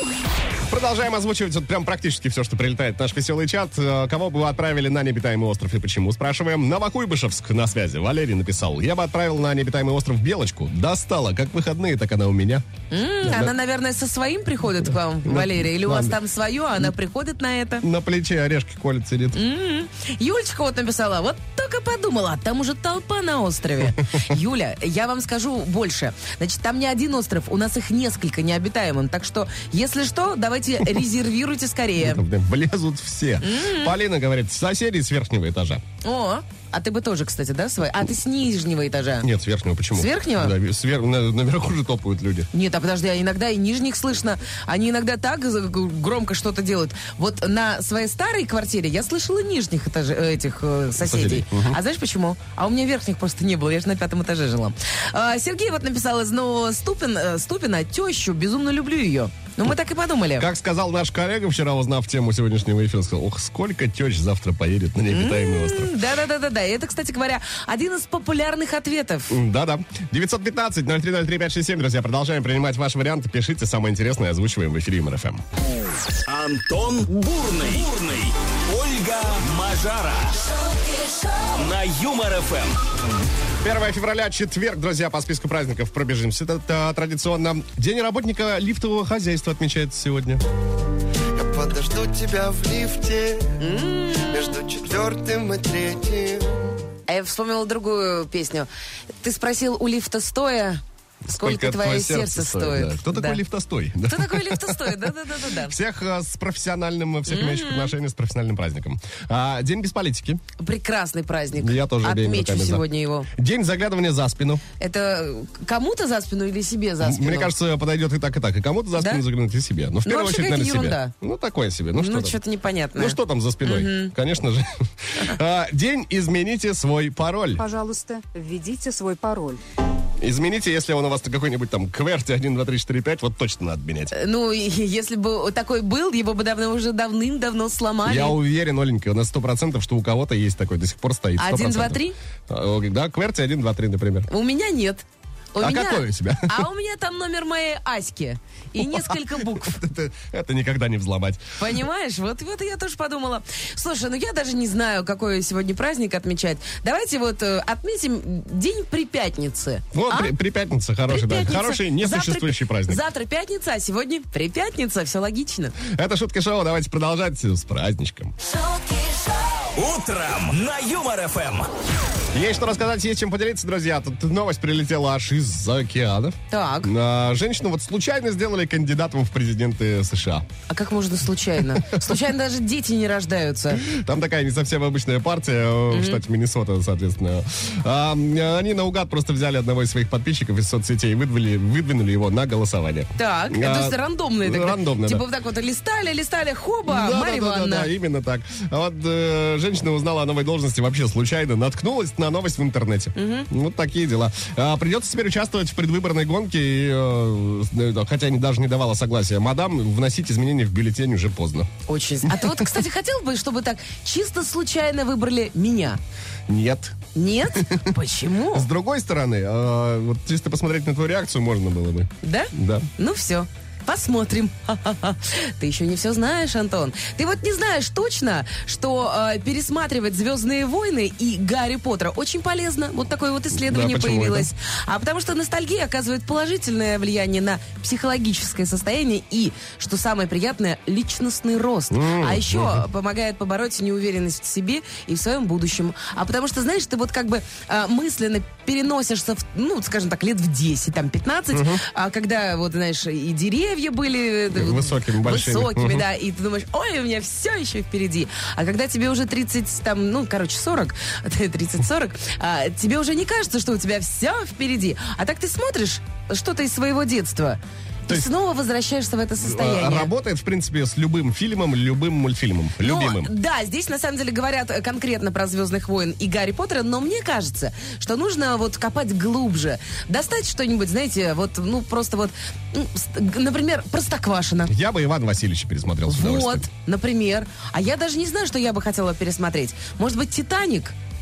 Продолжаем озвучивать вот прям практически все, что прилетает в наш веселый чат. Э, Кого бы вы отправили на необитаемый остров и почему, спрашиваем. Новокуйбышевск на связи. Валерий написал. Я бы отправил на необитаемый остров Белочку. Достала. Как выходные, так она у меня. М, Она, наверное, со своим приходит к вам, Валерия, или у вас там свое, а она приходит на это. На плече орешки колет сидит. Юлечка вот написала, вот только подумала, там уже толпа на острове. Юля, я вам скажу больше. Значит, там не один остров, у нас их несколько необитаемым. Так что, если что, давайте резервируйте скорее. Там, блин, Влезут все. Полина говорит, соседей с верхнего этажа. О, а ты бы тоже, кстати, да, свой? А ты с нижнего этажа? Нет, с верхнего почему? С верхнего? Да, свер- на- наверху же топают люди. Нет, а подожди, а иногда и нижних слышно. Они иногда так за- г- громко что-то делают. Вот на своей старой квартире я слышала нижних этаж, э, этих э, соседей. Соседей, мгм. А знаешь почему? А у меня верхних просто не было, я же на пятом этаже жила. А, Сергей вот написал из нового Ступин, э, Ступина тещу, безумно люблю ее. Ну, мы так и подумали. Как сказал наш коллега вчера, узнав тему сегодняшнего эфира, сказал, ох, сколько тещ завтра поедет на необитаемый остров. Да-да-да-да-да. И Это, кстати говоря, один из популярных ответов. М, Да-да. 915-0303-567, друзья. Продолжаем принимать ваши варианты. Пишите самое интересное, озвучиваем в эфире МРФМ. Антон Бурный. Бурный. Ольга Мажара. шутки шоу, На Юмор Эм. ФМ. 1 февраля, четверг, друзья, по списку праздников пробежимся. Это, э, традиционно. День работника лифтового хозяйства отмечается сегодня. Я подожду тебя в лифте Между четвертым и третьим А я вспомнила другую песню. Ты спросил у лифта стоя, Сколько твое сердце стоит. да. Кто Да. такой лифтостой? Кто такой лифтостой? Да-да-да-да. Всех э, с профессиональным, всех имеющих отношения с профессиональным праздником. А, день без политики. Прекрасный праздник. Я тоже обеими Отмечу руками за. сегодня его. День заглядывания за спину. Это кому-то за спину или себе за спину? Мне кажется, подойдет и так, и так. И кому-то за Да? спину заглянуть, и себе. Ну, в первую вообще очередь, наверное, какая-то ерунда. себе. Ну, такое себе. Ну, что ну, там? что-то непонятное. Ну, что там за спиной? Конечно же. А, День «Измените свой пароль». Пожалуйста, введите свой пароль. Измените, если он у вас на какой-нибудь там кверте 1, 2, 3, 4, 5, вот точно надо менять. Ну, и если бы такой был, его бы давно уже давным-давно сломали. Я уверен, Оленька, на 100%, что у кого-то есть такой, до сих пор стоит. 100%. 1, 2, 3? А, Да, кверти 1, 2, 3, например. У меня нет. У А меня... какой у тебя? А у меня там номер моей Аськи. И несколько букв. Это, это никогда не взломать. Понимаешь? Вот, вот я тоже подумала. Слушай, ну я даже не знаю, какой сегодня праздник отмечать. Давайте вот э, отметим день при пятнице. Вот, А? при, при пятнице хороший, При да, пятнице. хороший Завтра несуществующий пя- праздник. Завтра пятница, а сегодня при пятница. Все логично. Это шутки шоу, давайте продолжать с праздничком. шутки шоу, Утром на Юмор Эм. ФМ. Есть что рассказать, есть чем поделиться, друзья. Тут новость прилетела аж из океана. Так, А, Женщину вот случайно сделали кандидатом в президенты США. а как можно случайно? Случайно даже дети не рождаются. Там такая не совсем обычная партия э, в штате Миннесота, соответственно. А, м, они наугад просто взяли одного из своих подписчиков из соцсетей и выдвинули, выдвинули его на голосование. Так, А, то есть рандомные. тогда. рандомно, Типа да. вот так вот листали, листали, хоба, Да, Марья да, да, да, Ивановна. да, именно так. А вот э, женщина узнала о новой должности вообще случайно, наткнулась на новость в интернете. Вот такие дела. А, придется теперь участвовать в предвыборной гонке, и, э, э, да, хотя не, даже не давала согласия. Мадам, вносить изменения в бюллетень уже поздно. Очень. А ты вот, кстати, хотел бы, чтобы так чисто случайно выбрали меня? Нет. Нет? Почему? С другой стороны, э, вот чисто посмотреть на твою реакцию можно было бы. Да? Да. Ну все. Посмотрим. Ха-ха-ха. Ты еще не все знаешь, Антон. Ты вот не знаешь точно, что э, пересматривать Звездные войны и Гарри Поттера очень полезно. Вот такое вот исследование Да, почему появилось. А потому что ностальгия оказывает положительное влияние на психологическое состояние и, что самое приятное, личностный рост. а еще помогает побороть неуверенность в себе и в своем будущем. А потому что, знаешь, ты вот как бы э, мысленно переносишься, в, ну, скажем так, лет в 10, там, 15, а когда, вот, знаешь, и деревья были... э, Высокими, большими. Высокими, Мгм. да, а, и ты думаешь, ой, у меня все еще впереди. А когда тебе уже 30, там, ну, короче, 40, 30-40, а, тебе уже не кажется, что у тебя все впереди. А так ты смотришь что-то из своего детства. То и есть- снова возвращаешься в это Э, состояние. Работает, в принципе, с любым фильмом, любым мультфильмом. Ну, Любимым. да, здесь на самом деле говорят э, конкретно про Звездных войн и Гарри Поттера, но мне кажется, что нужно вот копать глубже. Достать что-нибудь, знаете, вот, ну, просто вот, ну, с- г- например, Простоквашина. Я бы Иван Васильевич пересмотрел с Вот, удовольствием. например. А я даже не знаю, что я бы хотела пересмотреть. Может быть, «Титаник»?